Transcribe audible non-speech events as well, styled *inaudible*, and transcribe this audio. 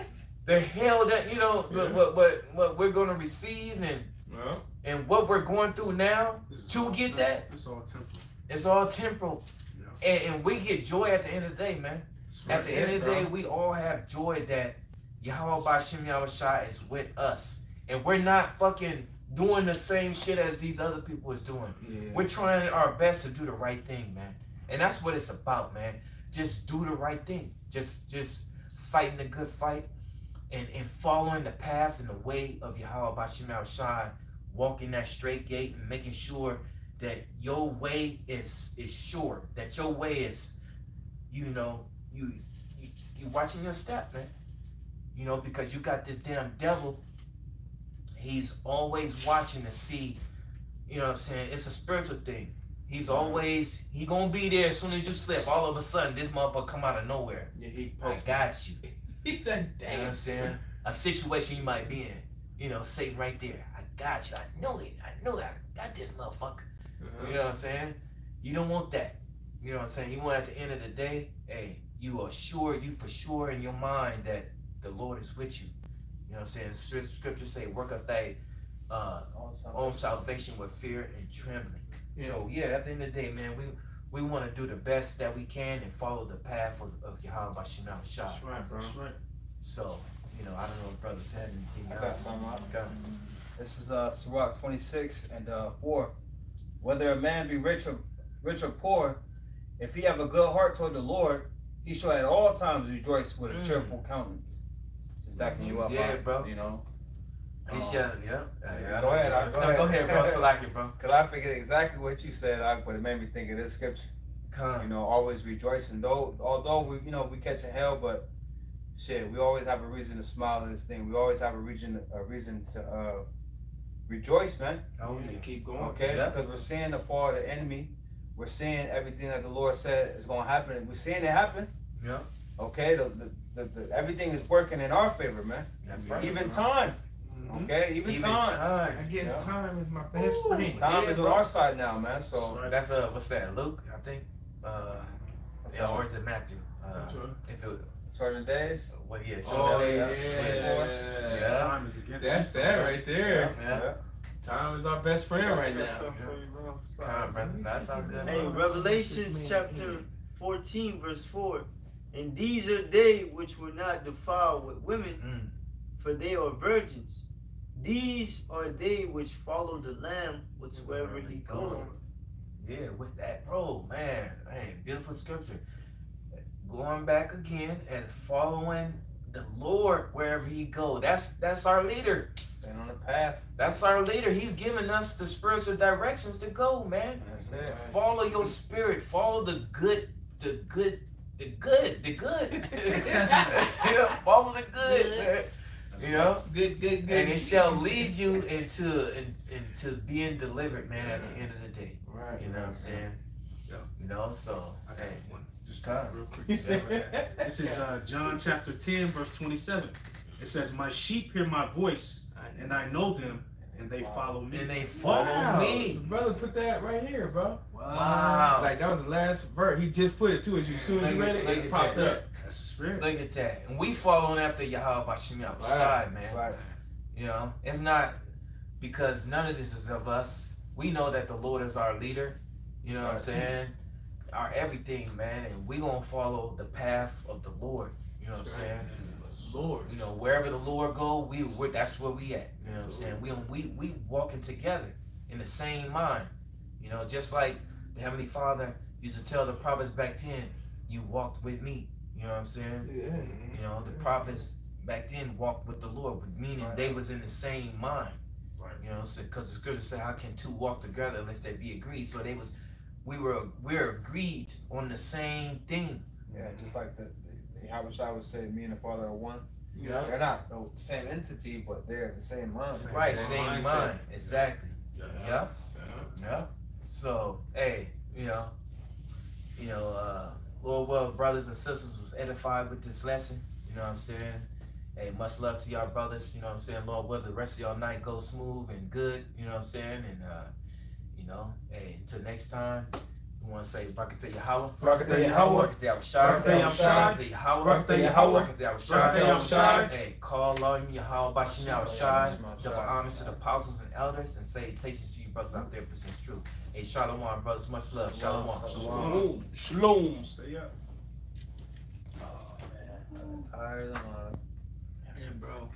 the hell that you know Yeah. what, what what what we're gonna receive and Well, and what we're going through now to all get temp- that, It's all temporal. it's all temporal. And, and we get joy at the end of the day, man. At the end of the day, we all have joy that Yahweh Bashim Yahushua is with us. And we're not fucking doing the same shit as these other people is doing. yeah. We're trying our best to do the right thing, man. And that's what it's about, man. Just do the right thing. Just just fighting a good fight and, and following the path and the way of Yahweh Bashim Yahushua, walking that straight gate and making sure that your way is is sure, that your way is, you know, you you, you watching your step, man. You know, because you got this damn devil. he's always watching to see, you know what I'm saying? It's a spiritual thing. He's always he gonna be there as soon as you slip. All of a sudden, this motherfucker come out of nowhere. Yeah, he I got you. *laughs* He done You know what I'm saying? A situation you might be in. You know, Satan right there. I got you. I know it. I know it. I got this motherfucker. Uh-huh. You know what I'm saying? You don't want that. You know what I'm saying? You want at the end of the day, hey, you are sure, you for sure in your mind that the Lord is with you. You know what I'm saying? Scrip- Scripture say, work up thy uh, own salvation with fear and trembling. So yeah, at the end of the day, man, we we want to do the best that we can and follow the path of, of Yahweh Bashim Shah. That's right, bro. That's right. So, you know, I don't know if brothers had anything I got else. some. I- This is uh Sirach 26 and uh 4. Whether a man be rich or rich or poor, if he have a good heart toward the Lord, he shall at all times rejoice with a Mm. cheerful countenance. Just backing you up, Yeah, on, bro. You know, He Oh. shall, yeah. yeah. Go ahead, No, go go ahead. ahead, bro. Salaki, bro. *laughs* cause I forget exactly what you said, uh, but it made me think of this scripture. Come. You Come. know, always rejoicing. Though, although we, you know, we catching hell, but shit, we always have a reason to smile in this thing. We always have a reason, a reason to uh, rejoice, man. Oh, Yeah, yeah. keep going. Okay, Yeah. because we're seeing the fall of the enemy. We're seeing everything that the Lord said is going to happen. We're seeing it happen. Yeah. Okay, the, the, the, the everything is working in our favor, man. That's right. Even time. Mhm. Okay, even, Even time. I guess Yeah. time is my best friend. Time Yeah, is bro. on our side now, man. So That's uh, what's that? Luke, I think. Uh, yeah, or is it Matthew? Uh, if it, certain days. well, yeah, Oh days, yeah. Yeah. Time is against That's us. that right there. Yeah. Time is our best friend right now. something for you, bro. Come on, brother. That's all good. Hey, bro. Revelations chapter 14, verse 4. And these are they which were not defiled with women, Mm. for they are virgins. These are they which follow the Lamb whichsoever he goeth. Yeah, with that, bro, man, hey, beautiful scripture. Going back again as following the Lord wherever He go. That's that's our leader. Staying on the path. That's our leader. He's giving us the spiritual directions to go, man. That's it. Follow your spirit. Follow the good, the good, the good, the good. *laughs* *laughs* yeah, follow the good, man. You know. Good, good, good. And it shall lead you into in, into being delivered, man. At the end of the day, Right. you know what I'm saying? Yeah. You know, so I got hey, one. Just Time. real quick. *laughs* This is uh, John chapter 10, verse 27. It says, My sheep hear my voice, and I know them, and they follow me. and they follow Wow. me. Brother, put that right here, bro. Wow. Like that was the last verse. He just put it to us. You soon as you read it, it popped there. up. That's the spirit. Look at that, and we following after Yahweh Bashim Shai, man. Right. You know, it's not because none of this is of us. We know that the Lord is our leader. You know what I'm saying? Our everything, man, and we gonna follow the path of the Lord. You know what I'm saying? Lord. You know, wherever the Lord go, we we that's where we at. You know what I'm saying? We we we walking together in the same mind. You know, just like the Heavenly Father used to tell the prophets back then, "You walked with me." You know what I'm saying? Yeah. You know, the prophets back then walked with the Lord, meaning they was in the same mind. Right. You know, so because the scripture say, "How can two walk together unless they be agreed?" So they was, we were we're agreed on the same thing. Yeah, just like the, the, the Yahweh would say, me and the Father are one. Yeah. They're not the same entity, but they're the same mind. Right, Same same mindset. mind, exactly. Yeah. Yeah. Yeah. So, hey, you know, you know, uh, well, well, brothers and sisters was edified with this lesson. You know what I'm saying? Hey, much love to y'all brothers. You know what I'm saying? Lord, whether the rest of y'all night goes smooth and good. You know what I'm saying? And uh, you know, hey, until next time. We want to say Barakatah Yahweh. Barakatah Yahweh. Barakatah Yahushua. Barakatah Yahushua. Barakatah Yahweh. Barakatah Yahweh. Barakatah Barakatah Yahushua. Yahushua. Hey, call on Yahweh Bashim Yahushua. Double honors to the apostles and elders and salutations to you brothers out there presents true. Hey, Shalom, brothers. Much love. Shalom. Shalom. Shalom. Stay up. Oh, tired of the mind. Yeah, bro.